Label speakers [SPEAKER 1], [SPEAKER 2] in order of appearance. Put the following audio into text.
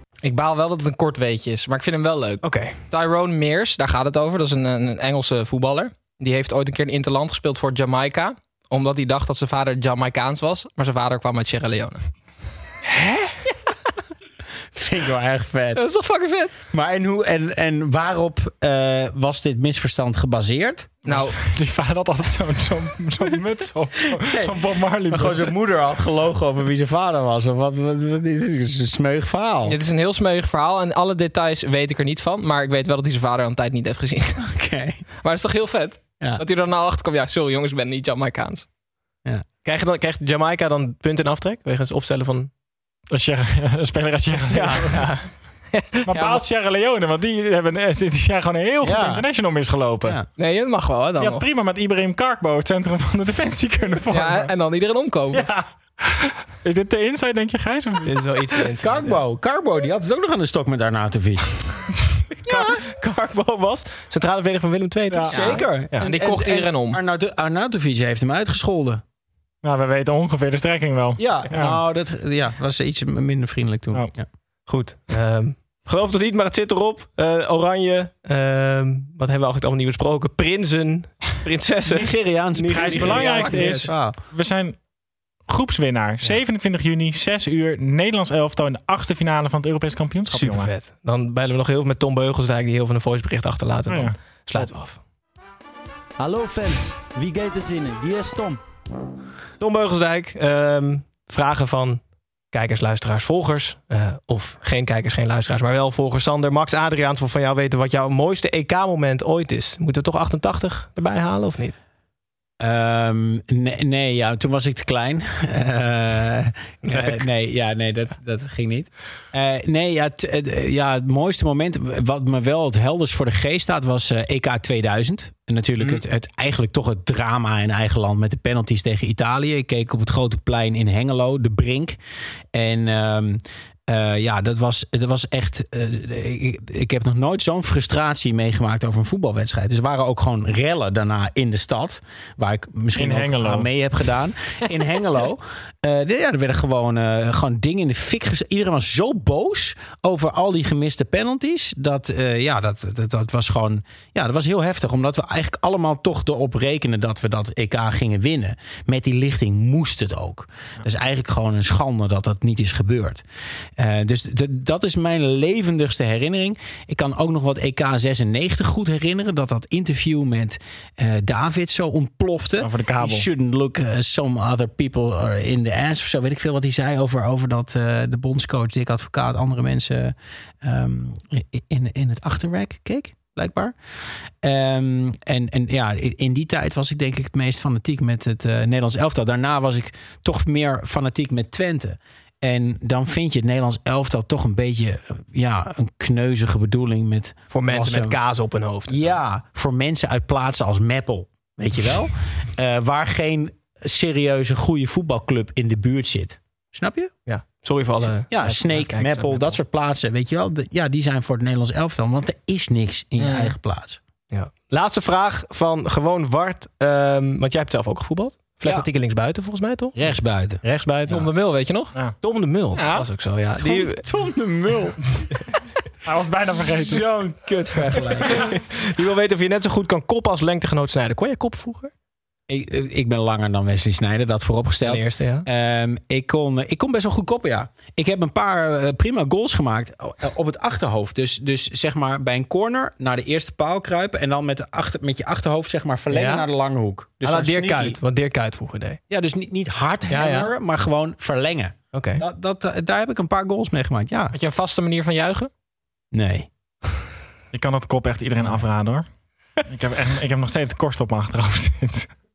[SPEAKER 1] Ik baal wel dat het een kort weetje is, maar ik vind hem wel leuk.
[SPEAKER 2] Oké.
[SPEAKER 1] Tyrone Mears, daar gaat het over. Dat is een, een Engelse voetballer. Die heeft ooit een keer een interland gespeeld voor Jamaica. Omdat hij dacht dat zijn vader Jamaicaans was. Maar zijn vader kwam uit Sierra Leone.
[SPEAKER 3] Vind ik wel erg vet.
[SPEAKER 1] Dat is toch fucking vet?
[SPEAKER 3] Maar en, hoe, en, en waarop eh, was dit misverstand gebaseerd?
[SPEAKER 1] Nou,
[SPEAKER 4] Die vader had altijd zo'n zo'n zo'n muts op. Zo'n Bob Marley
[SPEAKER 3] Maar gewoon zijn moeder had gelogen over wie zijn vader was. Of wat, wat, wat is dit? Het is een smeug verhaal.
[SPEAKER 1] dit is een heel smeuig verhaal. En alle details weet ik er niet van. Maar ik weet wel dat hij zijn vader al een tijd niet heeft gezien.
[SPEAKER 3] Oké.
[SPEAKER 1] Maar het is toch heel vet?
[SPEAKER 3] Ja.
[SPEAKER 1] Dat hij er dan nou achter kwam. Ja, sorry jongens, ik ben niet Jamaicaans.
[SPEAKER 2] Krijg je dan, krijgt Jamaica dan punten en aftrek? Wegens het opstellen van...
[SPEAKER 4] Een, speler uit Sierra Leone.
[SPEAKER 2] Ja, ja.
[SPEAKER 4] Maar
[SPEAKER 1] Ja,
[SPEAKER 4] behaalt Sierra Leone, want die, hebben, eh, die zijn gewoon heel goed
[SPEAKER 3] Ja.
[SPEAKER 4] international misgelopen.
[SPEAKER 3] Ja.
[SPEAKER 1] Nee, dat mag wel hè, dan
[SPEAKER 4] Je
[SPEAKER 1] nog.
[SPEAKER 4] had prima met Ibrahim Karkbo het centrum van de defensie kunnen vormen.
[SPEAKER 1] Ja, en dan iedereen omkomen.
[SPEAKER 4] Ja. Is dit de inside, denk je, Gijs? of?
[SPEAKER 2] Dit is wel iets in.
[SPEAKER 3] Carbo. Carbo, die had het ook nog aan de stok met Arnautovic.
[SPEAKER 2] Carbo was centrale verdediger van Willem II.
[SPEAKER 4] Ja.
[SPEAKER 3] Zeker.
[SPEAKER 1] En die kocht iedereen om.
[SPEAKER 3] Arnaut- Arnautovic heeft hem uitgescholden.
[SPEAKER 4] Nou, we weten ongeveer de strekking wel.
[SPEAKER 3] Ja,
[SPEAKER 4] Ja.
[SPEAKER 3] nou, dat ja, was iets minder vriendelijk toen.
[SPEAKER 4] Oh.
[SPEAKER 3] Ja.
[SPEAKER 2] Goed. Ehm, geloof het niet, maar het zit erop. Eh, oranje. Ehm, wat hebben we eigenlijk allemaal niet besproken? Prinsen. Prinsessen.
[SPEAKER 3] Nigeriaanse
[SPEAKER 4] Gijs, het belangrijkste is,
[SPEAKER 3] Ah.
[SPEAKER 4] we zijn groepswinnaar. 27 juni, 6 uur, Nederlands elftal in de achtste finale van het Europees kampioenschap.
[SPEAKER 2] Super
[SPEAKER 4] jongen.
[SPEAKER 2] vet. Dan bellen we nog heel veel met Tom Beugelsdijk, die heel veel een voicebericht achterlaat. En
[SPEAKER 4] Oh,
[SPEAKER 2] dan
[SPEAKER 4] ja.
[SPEAKER 2] sluiten we af.
[SPEAKER 5] Hallo fans, wie gaat er zinnen? Hier is Tom.
[SPEAKER 2] Tom Beugelsdijk. ehm, vragen van kijkers, luisteraars, volgers. eh, of geen kijkers, geen luisteraars, maar wel volgers. Sander, Max, Adriaan, wil van jou weten wat jouw mooiste EK-moment ooit is. Moeten we toch 88 erbij halen of niet?
[SPEAKER 3] Ehm, nee, nee, ja, toen was ik te klein. Eh, nee, ja, nee, dat, dat ging niet. Eh, nee, ja, ja, het mooiste moment, wat me wel het helders voor de geest staat, was EK 2000. En natuurlijk
[SPEAKER 2] Mhm.
[SPEAKER 3] het, het, eigenlijk toch het drama in eigen land met de penalties tegen Italië. Ik keek op het grote plein in Hengelo, de Brink. En ehm, Eh, ja, dat was, dat was echt. eh, ik, ik heb nog nooit zo'n frustratie meegemaakt over een voetbalwedstrijd. Dus er waren ook gewoon rellen daarna in de stad. Waar ik misschien ook aan mee heb gedaan. In Hengelo. Eh, ja, er werden gewoon, gewoon dingen in de fik gezet. Iedereen was zo boos over al die gemiste penalties. Dat, ja, dat, dat, dat was gewoon. Ja, dat was heel heftig. Omdat we eigenlijk allemaal toch erop rekenen dat we dat EK gingen winnen. Met die lichting moest het ook. Dat is eigenlijk gewoon een schande dat dat niet is gebeurd. Eh, dus dat is mijn levendigste herinnering. Ik kan ook nog wat EK 96 goed herinneren. Dat dat interview met eh, David zo ontplofte.
[SPEAKER 4] Over de kabel.
[SPEAKER 3] You shouldn't look uh, some other people in the ass of zo. Weet ik veel wat hij zei over, over dat eh, de bondscoach, Dick Advocaat, andere mensen ehm, in, in het achterwerk keek. Blijkbaar. Ehm, en, en ja, in die tijd was ik denk ik het meest fanatiek met het eh, Nederlands elftal. Daarna was ik toch meer fanatiek met Twente. En dan vind je het Nederlands elftal toch een beetje eh, ja, een kneuzige bedoeling met
[SPEAKER 2] Voor mensen met
[SPEAKER 3] een-
[SPEAKER 2] kaas op hun hoofd.
[SPEAKER 3] ja, voor mensen uit plaatsen als Meppel. Weet je wel? Eh, waar geen serieuze goede voetbalclub in de buurt zit. Snap je?
[SPEAKER 2] Ja, sorry voor alle...
[SPEAKER 3] Ja, Sneek, Meppel, dat soort plaatsen. Weet je wel? De- ja, die zijn voor het Nederlands elftal. Want er is niks in je
[SPEAKER 2] Ja.
[SPEAKER 3] eigen plaats.
[SPEAKER 2] Ja. Laatste vraag van gewoon Wart. ehm, want jij hebt zelf ook gevoetbald. Flegmatieke linksbuiten volgens mij, toch?
[SPEAKER 3] Rechtsbuiten.
[SPEAKER 2] Rechtsbuiten.
[SPEAKER 1] Tom de Mul, weet je nog?
[SPEAKER 2] Tom de Mul.
[SPEAKER 1] Ja.
[SPEAKER 2] Dat was ook zo, ja. Die,
[SPEAKER 4] Tom de Mul. Hij was bijna vergeten.
[SPEAKER 2] Zo'n kut vergelijking. Die wil weten of je net zo goed kan koppen als lengtegenoot snijden. Kon jij koppen vroeger?
[SPEAKER 3] Ik, ik ben langer dan Wesley Sneijder, dat vooropgesteld.
[SPEAKER 2] De eerste, ja.
[SPEAKER 3] Ehm, ik, kon, ik kon best wel goed koppen, ja. Ik heb een paar eh, prima goals gemaakt eh, op het achterhoofd. Dus, dus zeg maar bij een corner naar de eerste paal kruipen... en dan met, de achter, met je achterhoofd zeg maar verlengen
[SPEAKER 2] Ja?
[SPEAKER 3] naar de lange hoek. Dus
[SPEAKER 2] Dirk. Kuyt. Wat Dirk Kuyt vroeger deed.
[SPEAKER 3] Ja, dus niet, niet hard
[SPEAKER 2] Ja, ja.
[SPEAKER 3] hammeren, maar gewoon verlengen.
[SPEAKER 2] Oké.
[SPEAKER 3] Dat, dat, eh, daar heb ik een paar goals mee gemaakt, ja.
[SPEAKER 1] Had je een vaste manier van juichen?
[SPEAKER 3] Nee.
[SPEAKER 4] Ik kan dat kop echt iedereen afraden hoor. ik, heb echt, ik heb nog steeds de korst op mijn achterhoofd zitten.